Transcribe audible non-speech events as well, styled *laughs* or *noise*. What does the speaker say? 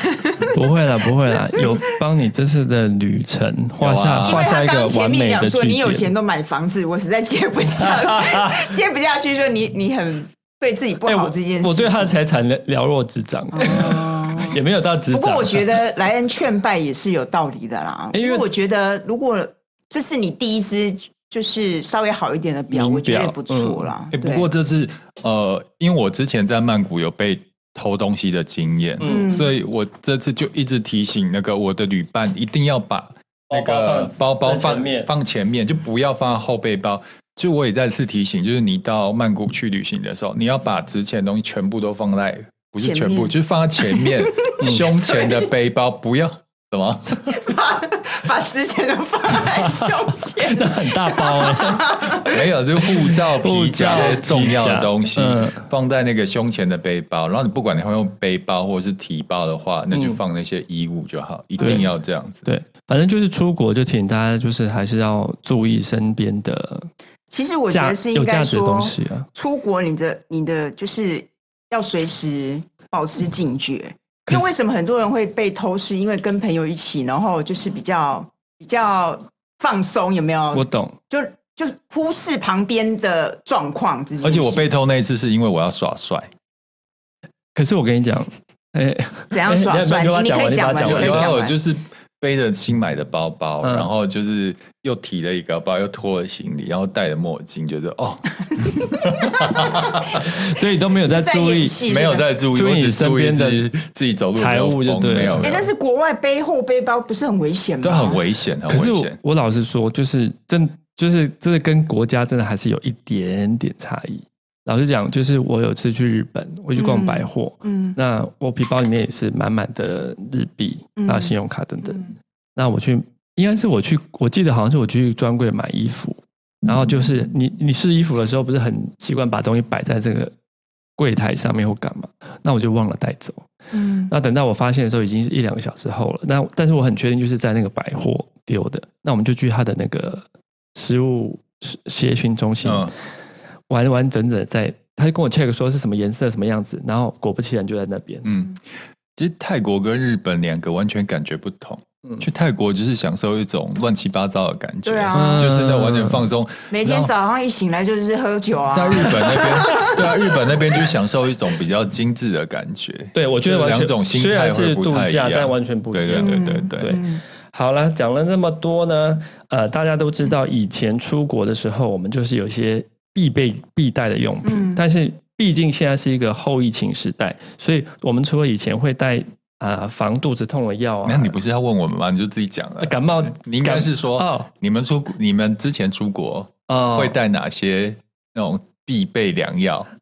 不会啦，不会啦，有帮你这次的旅程画下、有啊因画为下他一个刚前完面美的讲句说点。你有钱都买房子，我实在接不下， *laughs* 接不下去，说你你很对自己不哎好我这件事情。啊我对他的财产了了若指掌，哦也没有到指不掌。过我觉得莱恩劝败也是有道理 *laughs* 的啦，因为因为我觉得如果这是你第一支就是稍微好一点的表，名我觉得表也不嗯错啦。哎、对不过这次呃，因为我之前在曼谷有被偷东西的经验，嗯所以我这次就一直提醒那个我的旅伴一定要把那个包包包包放放在前面放前面，就不要放后背包。就我也再次提醒，就是你到曼谷去旅行的时候，你要把值钱的东西全部都放在，不是前全部，面就是放在前 *laughs* 面胸前的背包，不要什么。 *laughs* 把把之前的放在胸 *laughs* 前，那很大包哎、没有，就是护 *laughs* 照、护皮夹照这些重要皮的夹东西嗯，放在那个胸前的背包。然后你不管你会用背包或者是提包的话，那就嗯放那些衣物就好，一定要这样子。对，反正就是出国就提醒大家，就是还是要注意身边的其实我觉价得是应有价该值的东说，西啊。出国你的你的就是要随时保持警觉。因为为什么很多人会被偷，是因为跟朋友一起，然后就是比较比较放松，有没有？我懂，就就忽视旁边的状况这件事而且我被偷那一次是因为我要耍帅，可是我跟你讲，哎、怎样耍帅，哎你你你把它可以讲讲完完，有你把它你可一以次讲我完。就是背着新买的包包，嗯然后就是又提了一个包，又拖了行李，然后戴了墨镜，觉得哦所以都没有在注在意演。戏没有在注意，注意我只你身注意边的自己自己走路的财物就风对了没有，没哎、有但是国外背后背包不是很危险吗？都很危险，很可是危我险。我老实说，就是真就是这跟国家真的还是有一点点差异。老实讲，就是我有次去日本，我去逛百货，嗯那我皮包里面也是满满的日币，嗯那信用卡等等。嗯那我去，应该是我去，我记得好像是我去专柜买衣服，然后就是你你试衣服的时候，不是很习惯把东西摆在这个柜台上面或干嘛？那我就忘了带走。嗯那等到我发现的时候，已经是一两个小时后了。那但是我很确定就是在那个百货丢的。那我们就去他的那个食物协询中心，嗯完完整整在，他就跟我 check 说是什么颜色、什么样子，然后果不其然就在那边。嗯，其实泰国跟日本两个完全感觉不同。嗯去泰国就是享受一种乱七八糟的感觉，对啊就是那完全放松。每天早上一醒来就是喝酒啊，在日本那边， *laughs* 对啊，日本那边就享受一种比较精致的感觉。对，我觉得这完全两种心态虽然是会不度太一假样，但完全不一对样。嗯对对嗯对对对好了，讲了那么多呢，呃，大家都知道，以前出国的时候，我们就是有一些必备必带的用品，嗯但是毕竟现在是一个后疫情时代，所以我们除了以前会带啊、呃防肚子痛的药啊，那你不是要问我们吗？你就自己讲了呃。感冒你应该是哦说，你们出你们之前出国哦，会带哪些那种必备良药？